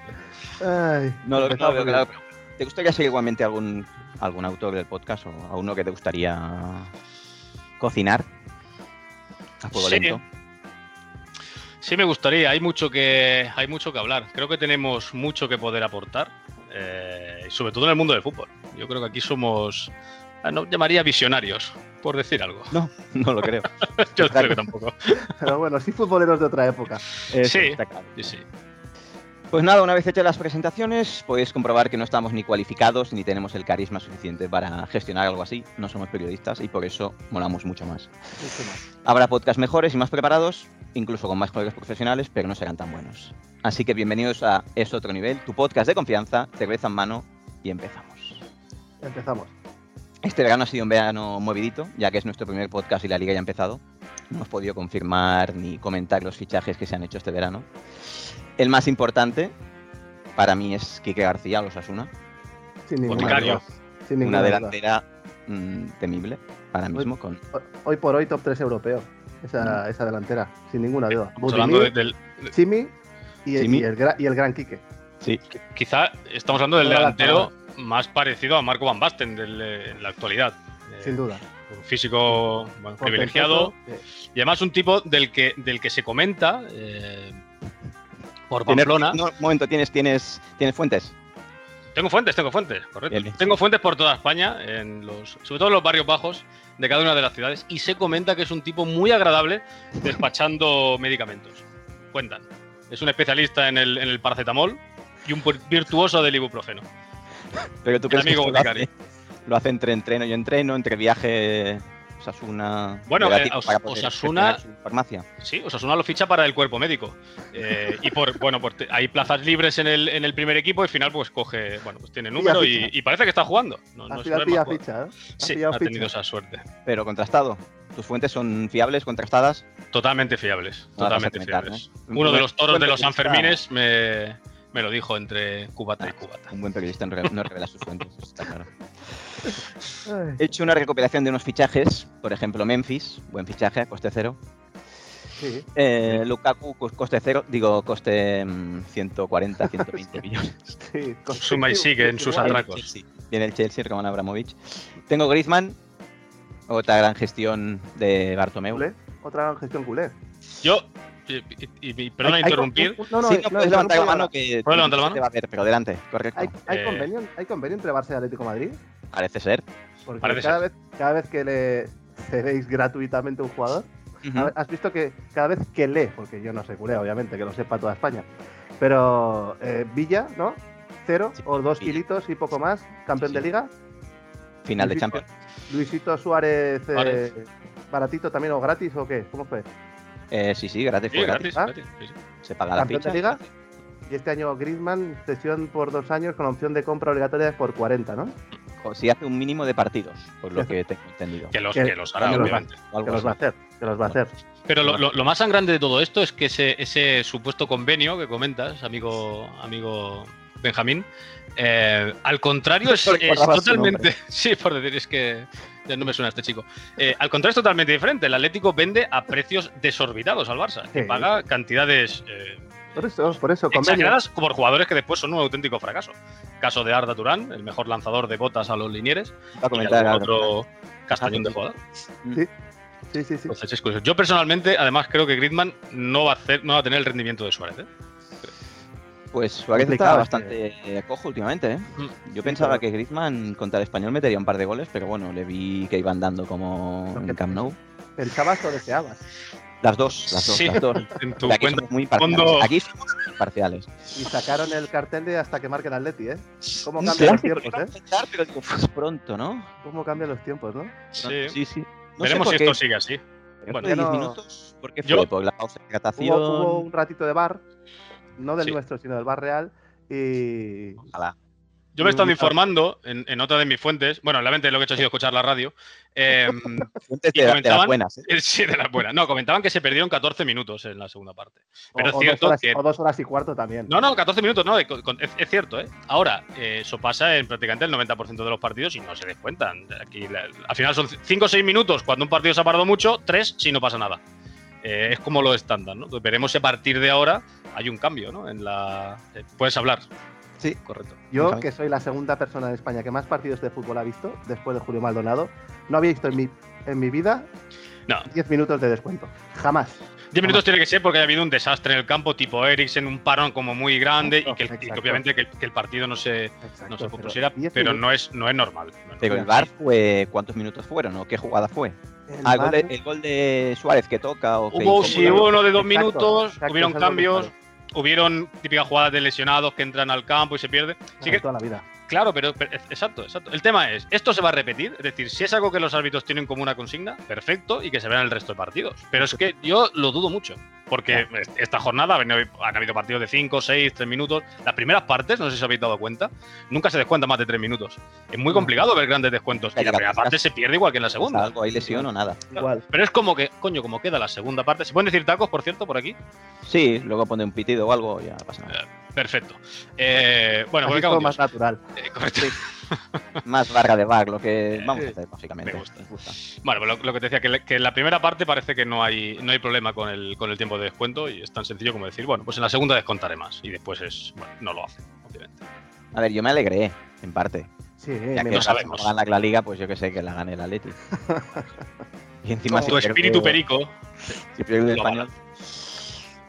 Ay, No lo no empezaba lo veo muy claro. ¿Te gustaría ser igualmente algún, algún autor del podcast o a uno que te gustaría cocinar? A fuego Sí. lento. Sí, me gustaría, hay mucho que, hay mucho que hablar. Creo que tenemos mucho que poder aportar, eh, sobre todo en el mundo del fútbol. Yo creo que aquí somos, ah, no llamaría visionarios, por decir algo. No, no lo creo. Yo creo que tampoco. bien. Pero bueno, sí futboleros de otra época. Eso Sí. está claro. Sí, sí. Pues nada, una vez hechas las presentaciones, podéis comprobar que no estamos ni cualificados ni tenemos el carisma suficiente para gestionar algo así. No somos periodistas y por eso molamos mucho más. Mucho más. Habrá podcasts mejores y más preparados, incluso con más colegas profesionales, pero no serán tan buenos. Así que bienvenidos a Es Otro Nivel, tu podcast de confianza, cerveza en mano y empezamos. Empezamos. Este verano ha sido un verano movidito, ya que es nuestro primer podcast y la liga ya ha empezado. No hemos podido confirmar ni comentar los fichajes que se han hecho este verano. El más importante para mí es Quique García, los Asuna, Sin ninguna Boticario. duda. Sin una ninguna duda. Pues, delantera mm, temible ahora mismo con Hoy por hoy top 3 europeo. Esa, esa delantera. Sin ninguna duda. Mm. Estamos hablando de- Budimir, del, Chimi y, Chimi. y el, gra- y el gran Quique. Quizá estamos hablando del Ahora la delantero más parecido a Marco Van Basten del, eh, en la actualidad. Eh, Sin duda. un físico bueno, privilegiado Portentoso, y además un tipo del que, del que se comenta eh, por Tienes- Pamplona. no, un momento, tienes, tienes, tienes fuentes. Tengo fuentes, tengo fuentes, correcto. Bien, bien. Tengo fuentes por toda España, en los, sobre todo en los barrios bajos de cada una de las ciudades y se comenta que es un tipo muy agradable despachando medicamentos. Cuentan. Es un especialista en el, en el paracetamol y un pu- virtuoso del ibuprofeno. Pero tú El crees que amigo esto lo, hace, boticario. lo hace entre entreno y entreno, entre viaje Osasuna. Bueno, le da eh, tiempo Os- para poder Osasuna- gestionar su farmacia. Sí, Osasuna lo ficha para el cuerpo médico. Eh, y por, bueno, por te- hay plazas libres en el, en el primer equipo y al final pues coge, bueno, pues tiene número y, ficha. y parece que está jugando. No, eh. no Al es- final no es pilla más jugador. ficha, ¿eh? Sí, pillado ha ficha. tenido esa suerte. Pero contrastado. Tus fuentes son fiables, contrastadas. Totalmente fiables, No las vas a totalmente comentar, fiables. ¿no? Uno de los toros de Bueno, los pues está. Sanfermines me, me lo dijo entre Ah. cubata y cubata. Un buen periodista no re- no revela sus fuentes, eso está claro. Ay, He hecho una recopilación de unos fichajes, por ejemplo, Memphis, buen fichaje, a coste cero. sí. Eh, Lukaku, cos- coste cero, digo, coste mm, 140, 120 millones. Sí, con- Suma y sí, sigue en sí, sus igual. atracos. Marcos. Chelsea. Viene el Chelsea, Roman Abramovich. Tengo Griezmann, otra gran gestión de Bartomeu. Culé, Otra gestión culé. Yo Y, y- y- perdona interrumpir. No, no, si no, no, puedes interrumpo levantar la yo ahora. mano que ¿Puedo levantar la no mano? te va a ver, pero adelante, correcto. ¿Hay, hay Eh. convenio, ¿Hay convenio entre Barça y Atlético de Madrid? Parece ser. Porque Parece cada vez, cada vez que le cedéis gratuitamente a un jugador, Ujú. has visto que cada vez que lee, porque yo no sé culé, obviamente, que lo sepa toda España, pero eh, Villa, ¿no? Cero Sí, o dos Villa. kilitos y poco más, campeón Sí, de sí. liga. Final de Luisito- Champions. Luisito Suárez, eh, Suárez. baratito también o gratis o qué, ¿cómo fue? Eh, sí, sí, gratis, Sí, fue gratis. gratis, ¿ah? gratis, sí, sí. Se paga la ¿Campeón ficha. de liga? Y este año Griezmann, cesión por dos años con opción de compra obligatoria por 40, ¿no? O si hace un mínimo de partidos, por lo Eso. que tengo entendido. Que los, Que- que los hará, que los va- obviamente. O algo Que los así. va a hacer, que los va a hacer. Pero lo, lo- lo más sangrante de todo esto es que ese, ese supuesto convenio que comentas, amigo, amigo Benjamín, eh, al contrario es, No es recordaba su totalmente... Sí, por decir, es que ya no me suena este chico. Eh, al contrario es totalmente diferente. El Atlético vende a precios desorbitados al Barça, que Sí. paga cantidades eh, Por eso, por eso, convenio. exageradas por jugadores que después son un auténtico fracaso. Caso de Arda Turán, el mejor lanzador de botas a los linieres, Va a y comentar algún algo. otro castañón de jugador. Sí, sí, sí. Entonces es curioso. Yo personalmente, además, creo que Griezmann no va a, hacer, no va a tener el rendimiento de Suárez. ¿eh? Pues Suárez Complicado, estaba bastante eh, cojo últimamente, ¿eh? Mm. Yo pensaba claro. que Griezmann contra el español metería un par de goles, pero bueno, le vi que iban dando como Lo que en Camp Nou. Pensabas o deseabas. Las dos, las dos, Sí. las dos. En tu Pero Aquí cuenta. somos muy imparciales. fondo- Aquí somos imparciales. Y sacaron el cartel de hasta que marque el Atleti, ¿eh? ¿Cómo No cambian los sé, tiempos, iba a eh? comentar, pero digo, pues pronto, ¿no? ¿Cómo cambian los tiempos, no? Sí. Sí, sí. No Veremos si sé por esto qué, sigue así. dentro bueno. de Ya 10 no- minutos, ¿por qué Yo- fue? Por la pausa de hidratación. Hubo, hubo un ratito de bar, no del Sí. nuestro, sino del bar real, y Ojalá. Yo me he estado Mm, informando en, en otra de mis fuentes. Bueno, realmente lo que he hecho ha sido escuchar la radio. Eh, Fuentes Y de, de las comentaban- buenas. ¿eh? sí, de las buenas. No, comentaban que se perdieron 14 minutos en la segunda parte. o- Pero o, es cierto dos horas, que. o dos horas y cuarto también. No, no, 14 minutos, no, eh, con- con- es, es cierto, ¿eh? Ahora, eh, eso pasa en prácticamente el 90% de los partidos y no se descuentan. Aquí, la- al final son 5 o 6 minutos cuando un partido se ha parado mucho, 3 si no pasa nada. Eh, es como lo estándar, ¿no? Entonces, Veremos si a partir de ahora hay un cambio, ¿no? En la... eh, puedes hablar. Sí. Correcto. Yo, Déjame. que soy la segunda persona en España que más partidos de fútbol ha visto, después de Julio Maldonado, no había visto en mi, en mi vida No. 10 minutos de descuento. Jamás. 10 minutos tiene que ser porque ha habido un desastre en el campo, tipo Eriksen, un parón como muy grande y que, el- y que Exacto. obviamente que el, que el partido no se, no se propusiera, pero, no, es, no es normal. No es Pero el normal. bar fue. ¿Cuántos minutos fueron o qué jugada fue? Ah, el, gol de, eh, el gol de Suárez que toca o que Hubo, hizo- Oh, sí, hubo uno de dos Exacto, minutos, exacto, hubieron es algo cambios, que hubieron típicas jugadas de lesionados que entran al campo y se pierde. Sí que, toda la vida. claro, pero, pero- exacto, exacto. El tema es, ¿esto se va a repetir? Es decir, si es algo que los árbitros tienen como una consigna, perfecto, y que se vean el resto de partidos. Pero es que yo lo dudo mucho, porque esta jornada han habido- han habido partidos de 5, 6, 3 minutos. Las primeras partes, no sé si os habéis dado cuenta, nunca se descuenta más de 3 minutos. Es muy complicado ver grandes descuentos. Y la primera parte se pierde igual que en la segunda. Algo hay lesión o nada. Igual. Pero es como que, coño, como queda la segunda parte. ¿Se pueden decir tacos, por cierto, por aquí? Sí, luego pone un pitido o algo, ya pasa nada. Perfecto. Eh, bueno, Así me es cago en todo más Dios. natural. Eh, correcto. Más barra de bar, lo que vamos a hacer, básicamente. Eh, me gusta. Nos gusta. Bueno, pues lo, lo que te decía, que, le- que en la primera parte parece que no hay, no hay problema con el, con el tiempo de descuento y es tan sencillo como decir, bueno, pues en la segunda descontaré más y después es, bueno, no lo hace, obviamente. A ver, yo me alegré, en parte. Sí, Ya que me lo no sabemos. gana la liga, pues yo que sé que la gane el Atleti. y encima si Tu pierde- espíritu perico, si pierde el lo español.